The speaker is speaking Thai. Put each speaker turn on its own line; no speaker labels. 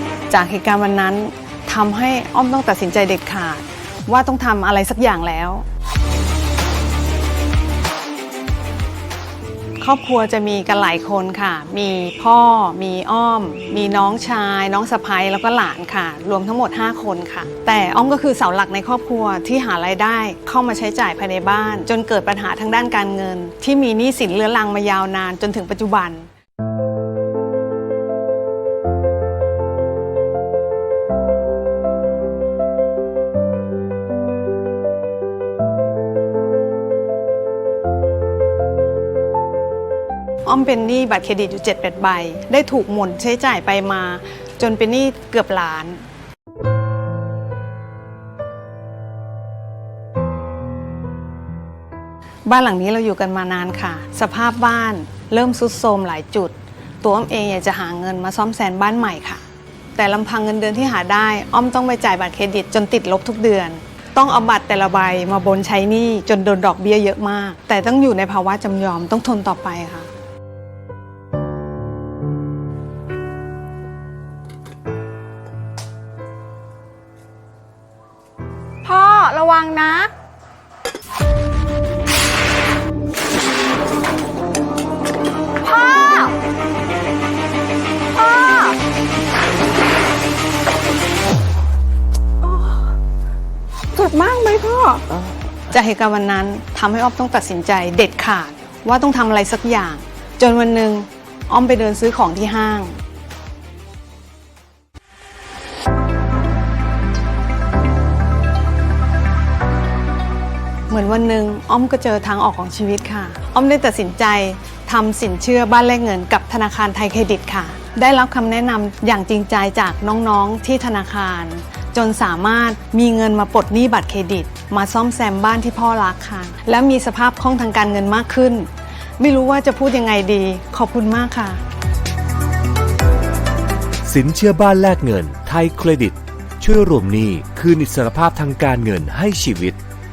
จากเหตุการณ์วันนั้นทำให้อ้อมต้องตัดสินใจเด็ดขาด ว่าต้องทำอะไรสักอย่างแล้ว ครอบครัวจะมีกันหลายคนค่ะ มีพ่อ มีอ้อม มีน้องชาย น้องสะพ้ยแล้วก็หลานค่ะ รวมทั้งหมด 5 คนค่ะ แต่อ้อมก็คือเสาหลักในครอบครัวที่หารายได้เข้ามาใช้จ่ายภายในบ้าน จนเกิดปัญหาทางด้านการเงิน ที่มีหนี้สินเรื้อรังมายาวนานจนถึงปัจจุบัน อ้อมเป็นหนี้บัตรเครดิตอยู่7 8ใบ ได้ถูกหมุนใช้จ่ายไปมา จนเป็นหนี้เกือบล้านบ้านหลังนี้เราอยู่กันมานานค่ะ สภาพบ้านเริ่มสุดโทรมหลายจุด ตัวอ้อมเองอยากจะหาเงินมาซ่อมแซมบ้านใหม่ค่ะ แต่ลำพังเงินเดือนที่หาได้ อ้อมต้องไปจ่ายบัตรเครดิตจนติดลบทุกเดือน ต้องเอาบัตรแต่ละใบมาบนใช้หนี้จนโดนดอกเบี้ยเยอะมาก แต่ต้องอยู่ในภาวะจำยอมต้องทนต่อไปค่ะ
ระวังนะ พ่อ พ่อ เจ็บมากไหมพ่อ
จากเหตุการณ์วันนั้นทำให้อ้อมต้องตัดสินใจเด็ดขาดว่าต้องทำอะไรสักอย่าง จนวันหนึ่งอ้อมไปเดินซื้อของที่ห้าง เหมือนวันหนึ่งอ้อมก็เจอทางออกของชีวิตค่ะ อ้อมได้ตัดสินใจทำสินเชื่อบ้านแลกเงินกับธนาคารไทยเครดิตค่ะ ได้รับคำแนะนำอย่างจริงใจจากน้องๆที่ธนาคาร จนสามารถมีเงินมาปลดหนี้บัตรเครดิต มาซ่อมแซมบ้านที่พ่อรักค่ะ และมีสภาพคล่องทางการเงินมากขึ้น ไม่รู้ว่าจะพูดยังไงดี ขอบคุณมากค่ะ
สินเชื่อบ้านแลกเงิน ไทยเครดิต ช่วยรวมหนี้คืนอิสรภาพทางการเงินให้ชีวิต